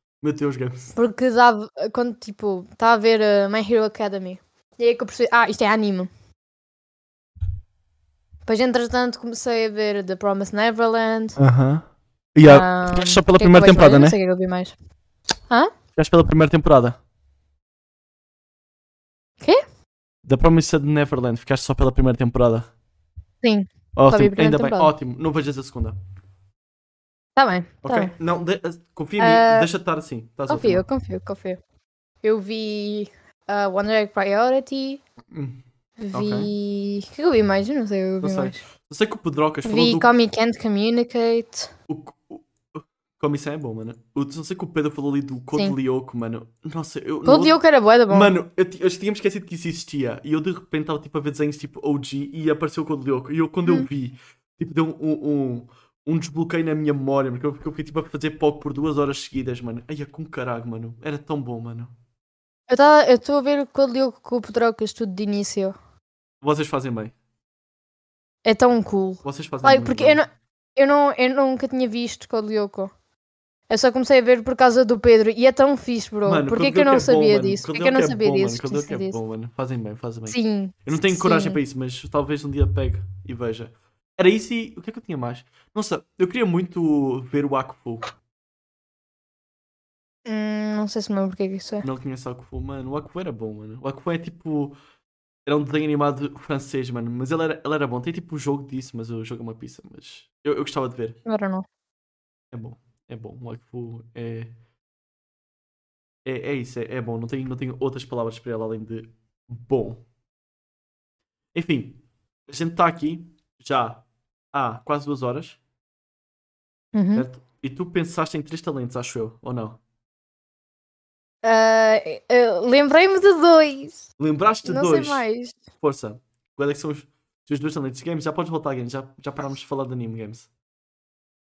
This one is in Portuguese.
Meu Deus, Games. Porque dava, quando, tipo, estava a ver ah, My Hero Academy. E aí que eu percebi, ah, isto é anime. Depois, entretanto, comecei a ver The Promised Neverland. Aham. Ah, só pela o primeira que é que eu vejo mais? temporada, Eu né? Não sei o que é que eu vi mais. Ficaste pela primeira temporada. Quê? Da Promised Neverland, ficaste só pela primeira temporada. Sim, a Ótimo, primeira ainda bem, temporada. ótimo. Não vejas a segunda. Tá bem, tá Ok? bem. Não, de- eh, confia em Ah, mim, deixa de estar assim. Estás a Confio, ouvir? eu confio, confio. Eu vi uh, One Direct Priority, Hum, vi. Ok. O que é que eu vi mais? Eu não sei, eu vi Não sei. mais. Eu sei que o Pedrocas falou Vi do. Comic and Communicate. O, o, o- como isso é bom, mano. O, não sei que o Pedro falou ali do Code Sim. Lyoko, mano. Nossa, eu. Todo no- dia eu quero boa, Tá bom. Mano, eu, ti- eu tinha me esquecido que isso existia. E eu de repente estava tipo a ver desenhos tipo OG e apareceu o Code Lyoko. E eu quando Hum. eu vi, tipo, deu um, um, um desbloqueio na minha memória, porque eu, porque eu fiquei tipo a fazer POC por duas horas seguidas, mano. Ai, é com caralho, mano. Era tão bom, mano. Eu tava- eu estou a ver Code Lyoko com o Pedrocas tudo de início. Vocês fazem bem. É tão cool. Vocês fazem Like, muito porque bem. eu, não, eu, não, eu nunca tinha visto Code Lyoko. Eu só comecei a ver por causa do Pedro e é tão fixe, bro. Mano, Porquê Code que eu Lyoko não é bom, sabia mano. disso? Code Porquê que eu não Lyoko é sabia bom, disso? Mano. Code Lyoko Esqueci é disso. bom, mano. Fazem bem, fazem bem. Sim. Eu não tenho coragem sim. para isso, mas talvez um dia pegue e veja. Era isso e. O que é que eu tinha mais? Nossa, eu queria muito ver o Akfu. Hum, não sei se me lembro porque é que isso é. Não conheço o Akfu, mano. O Akfu era bom, mano. O Akfu é tipo. Era um desenho animado francês, mano. Mas ele era, ele era bom. Tem tipo um jogo disso, mas o jogo é uma pizza. Mas eu, eu gostava de ver. Agora não. É bom. É bom. O Akfu é. É, é isso, é, é bom. Não tenho, não tenho outras palavras para ele além de bom. Enfim, a gente está aqui já há quase duas horas. Uhum. Certo? E tu pensaste em três talentos, acho eu, ou não? Ah, eu Lembrei-me de dois. Lembraste não dois? sei mais. Força. Quais é que são os, os teus dois talentos? Games, já podes voltar, Games. Já, já parámos de falar de anime, Games.